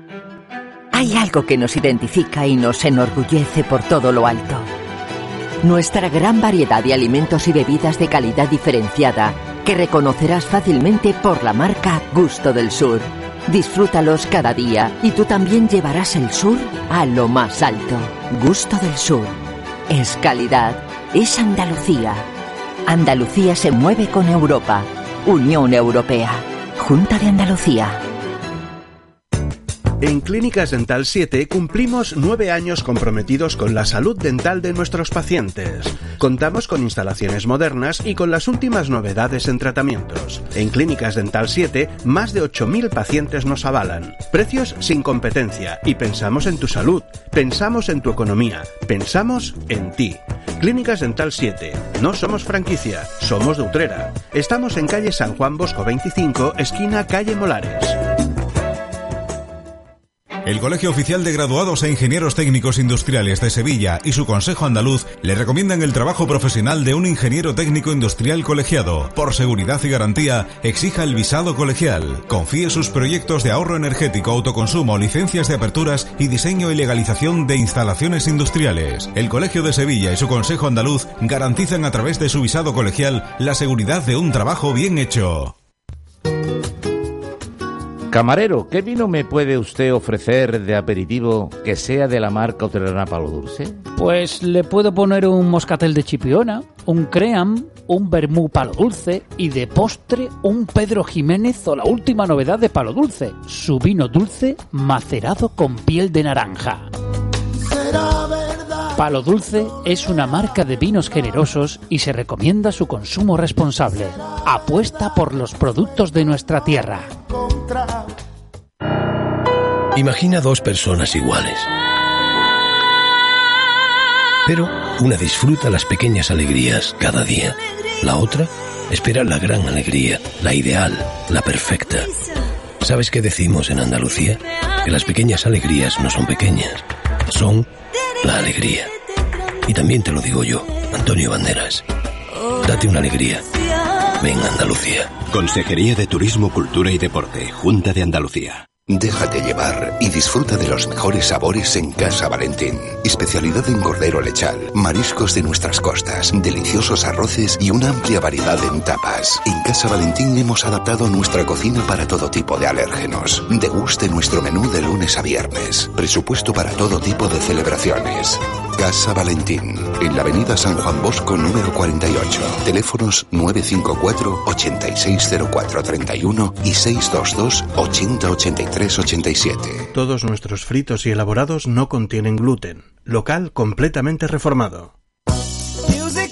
Hay algo que nos identifica y nos enorgullece por todo lo alto. Nuestra gran variedad de alimentos y bebidas de calidad diferenciada que reconocerás fácilmente por la marca Gusto del Sur. Disfrútalos cada día y tú también llevarás el sur a lo más alto. Gusto del Sur es calidad, es Andalucía. Andalucía se mueve con Europa. Unión Europea. Junta de Andalucía. En Clínicas Dental 7 cumplimos nueve años comprometidos con la salud dental de nuestros pacientes. Contamos con instalaciones modernas y con las últimas novedades en tratamientos. En Clínicas Dental 7, más de 8.000 pacientes nos avalan. Precios sin competencia y pensamos en tu salud, pensamos en tu economía, pensamos en ti. Clínicas Dental 7. No somos franquicia, somos de Utrera. Estamos en calle San Juan Bosco 25, esquina calle Molares. El Colegio Oficial de Graduados e Ingenieros Técnicos Industriales de Sevilla y su Consejo Andaluz le recomiendan el trabajo profesional de un ingeniero técnico industrial colegiado. Por seguridad y garantía, exija el visado colegial. Confíe sus proyectos de ahorro energético, autoconsumo, licencias de aperturas y diseño y legalización de instalaciones industriales. El Colegio de Sevilla y su Consejo Andaluz garantizan a través de su visado colegial la seguridad de un trabajo bien hecho. Camarero, ¿qué vino me puede usted ofrecer de aperitivo que sea de la marca Hotelana Palo Dulce? Pues le puedo poner un moscatel de chipiona, un cream, un vermú palo dulce y de postre un Pedro Jiménez o la última novedad de palo dulce, su vino dulce macerado con piel de naranja. Palo Dulce es una marca de vinos generosos y se recomienda su consumo responsable. Apuesta por los productos de nuestra tierra. Imagina dos personas iguales. Pero una disfruta las pequeñas alegrías cada día. La otra espera la gran alegría, la ideal, la perfecta. ¿Sabes qué decimos en Andalucía? Que las pequeñas alegrías no son pequeñas, son la alegría. Y también te lo digo yo, Antonio Banderas. Date una alegría. Ven Andalucía. Consejería de Turismo, Cultura y Deporte, Junta de Andalucía. Déjate llevar y disfruta de los mejores sabores en Casa Valentín. Especialidad en cordero lechal, mariscos de nuestras costas, deliciosos arroces y una amplia variedad en tapas. En Casa Valentín hemos adaptado nuestra cocina para todo tipo de alérgenos. Deguste nuestro menú de lunes a viernes. Presupuesto para todo tipo de celebraciones. Casa Valentín, en la avenida San Juan Bosco número 48. Teléfonos 954 860431 y 622 808387. Todos nuestros fritos y elaborados no contienen gluten. Local completamente reformado.